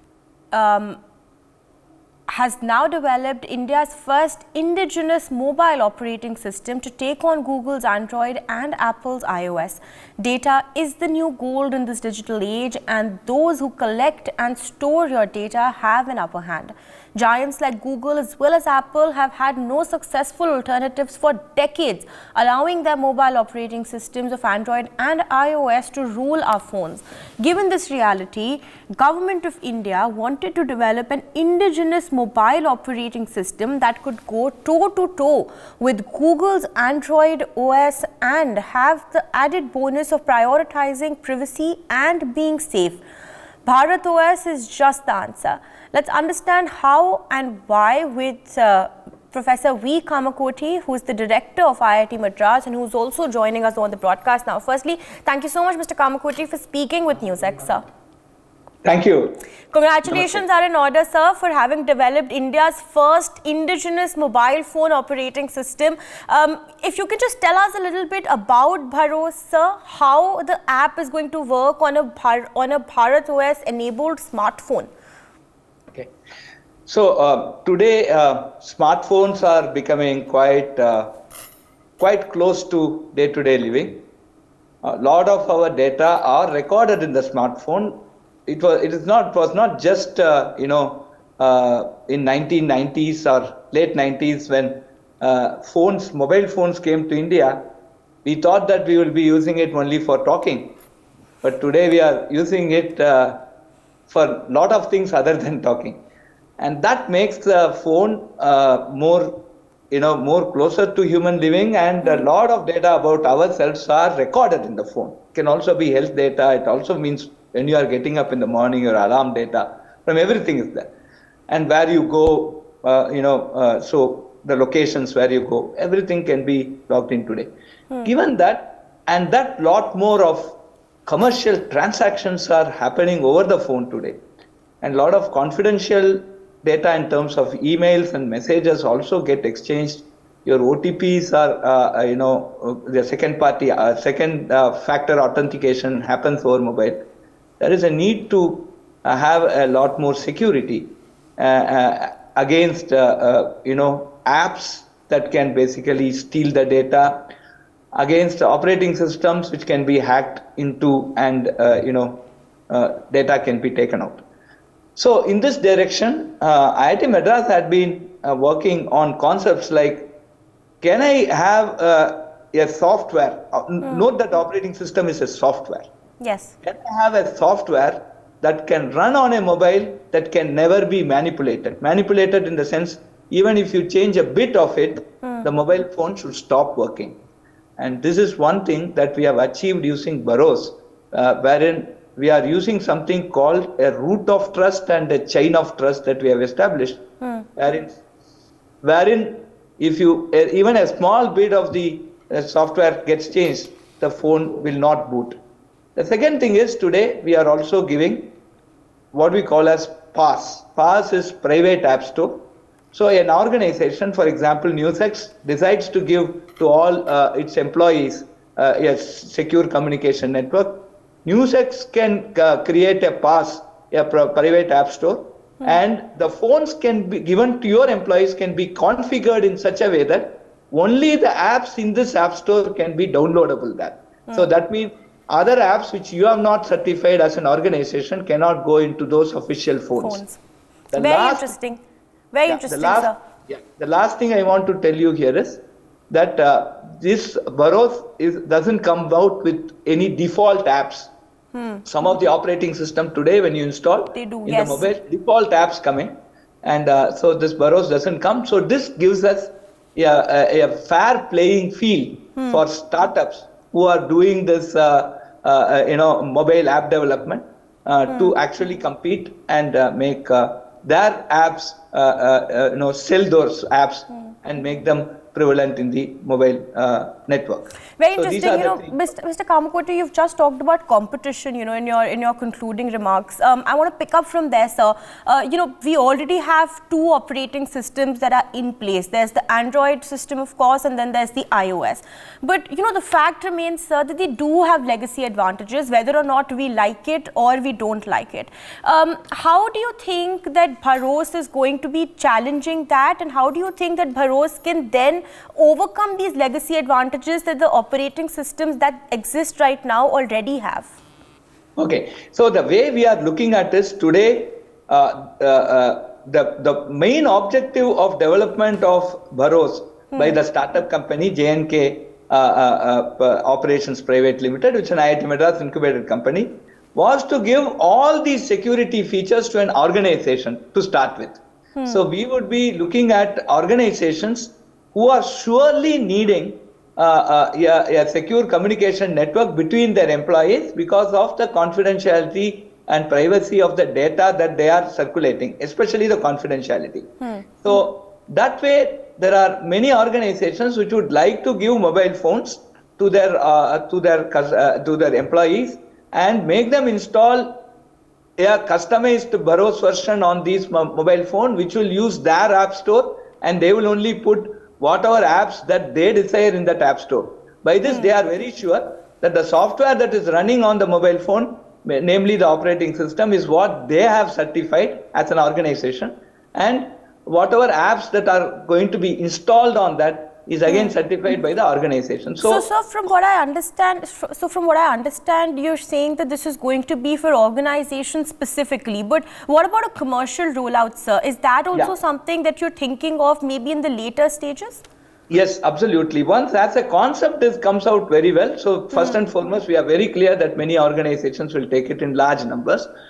um, has now developed India's first indigenous mobile operating system to take on Google's Android and Apple's iOS. Data is the new gold in this digital age and those who collect and store your data have an upper hand. Giants like Google as well as Apple have had no successful alternatives for decades, allowing their mobile operating systems of Android and iOS to rule our phones. Given this reality, Government of India wanted to develop an indigenous mobile operating system that could go toe to toe with Google's Android OS and have the added bonus of prioritizing privacy and being safe. Bharat OS is just the answer. Let's understand how and why with uh, Professor V. Kamakoti, who is the director of IIT Madras and who's also joining us on the broadcast now. Firstly, thank you so much, Mr. Kamakoti, for speaking with NewsX, sir. Thank you. Congratulations are in order, sir, for having developed India's first indigenous mobile phone operating system. Um, if you could just tell us a little bit about Bharos, sir, how the app is going to work on a, on a Bharat OS enabled smartphone. Okay. So uh, today, uh, smartphones are becoming quite, uh, quite close to day-to-day -day living. A lot of our data are recorded in the smartphone it was it is not it was not just uh, you know uh, in 1990s or late 90s when uh, phones mobile phones came to India we thought that we will be using it only for talking. But today we are using it uh, for a lot of things other than talking. And that makes the phone uh, more you know more closer to human living and a lot of data about ourselves are recorded in the phone. It can also be health data. It also means when you are getting up in the morning, your alarm data from everything is there. And where you go, uh, you know, uh, so the locations where you go, everything can be logged in today. Hmm. Given that, and that lot more of commercial transactions are happening over the phone today, and a lot of confidential data in terms of emails and messages also get exchanged. Your OTPs are, uh, you know, the second party, uh, second uh, factor authentication happens over mobile there is a need to uh, have a lot more security uh, uh, against you know apps that can basically steal the data against operating systems which can be hacked into and you know data can be taken out. So in this direction, uh, IIT Madras had been uh, working on concepts like, can I have uh, a software? Mm. Note that operating system is a software. Yes. Can I have a software that can run on a mobile that can never be manipulated? Manipulated in the sense, even if you change a bit of it, mm. the mobile phone should stop working. And this is one thing that we have achieved using Bharos, uh, wherein we are using something called a root of trust and a chain of trust that we have established, mm. wherein, wherein if you uh, even a small bit of the uh, software gets changed, the phone will not boot. The second thing is today we are also giving what we call as PASS. PASS is private app store. So an organization, for example, NewsX, decides to give to all uh, its employees uh, a secure communication network. NewsX can uh, create a PASS, a private app store, mm. and the phones can be given to your employees can be configured in such a way that only the apps in this app store can be downloadable there. Mm. So that means other apps which you have not certified as an organization cannot go into those official phones. phones. Very last, interesting. Very yeah, interesting, last, sir. Yeah, the last thing I want to tell you here is that uh, this Bharos is, doesn't come out with any default apps. Hmm. Some of the operating system today, when you install they do, in yes. the mobile, default apps coming, and uh, so this Bharos doesn't come. So this gives us a, a, a fair playing field hmm. for startups who are doing this uh, Uh, uh, you know, mobile app development mm. to actually compete and make their apps, you know, sell those apps mm. and make them prevalent in the mobile uh, network. Very so interesting. You know, Mr. Mr. Kamakoti, you've just talked about competition. You know, in your in your concluding remarks, um, I want to pick up from there, sir. Uh, you know, we already have two operating systems that are in place. There's the Android system, of course, and then there's the iOS. But you know, the fact remains, sir, that they do have legacy advantages, whether or not we like it or we don't like it. Um, how do you think that Bharos is going to be challenging that, and how do you think that Bharos can then overcome these legacy advantages that the operating systems that exist right now already have? Okay, so the way we are looking at this today, uh, uh, uh, the, the main objective of development of Bharos hmm. by the startup company JNK uh, uh, uh, Operations Private Limited, which is an IIT Madras incubated company, was to give all these security features to an organization to start with. Hmm. So we would be looking at organizations who are surely needing uh, uh, a, a, secure communication network between their employees because of the confidentiality and privacy of the data that they are circulating, especially the confidentiality. Hmm. So that way, there are many organizations which would like to give mobile phones to their uh, to their uh, to their employees and make them install a customized Bharos version on these mobile phone, which will use their app store, and they will only put whatever apps that they desire in that app store. By this, mm. they are very sure that the software that is running on the mobile phone, namely the operating system, is what they have certified as an organization. And whatever apps that are going to be installed on that is again hmm. certified by the organization. So, so, so from what I understand, so from what I understand, you're saying that this is going to be for organizations specifically. But what about a commercial rollout, sir? Is that also yeah. something that you're thinking of maybe in the later stages? Yes, absolutely. Once as a concept this comes out very well. So first mm. and foremost, we are very clear that many organizations will take it in large numbers.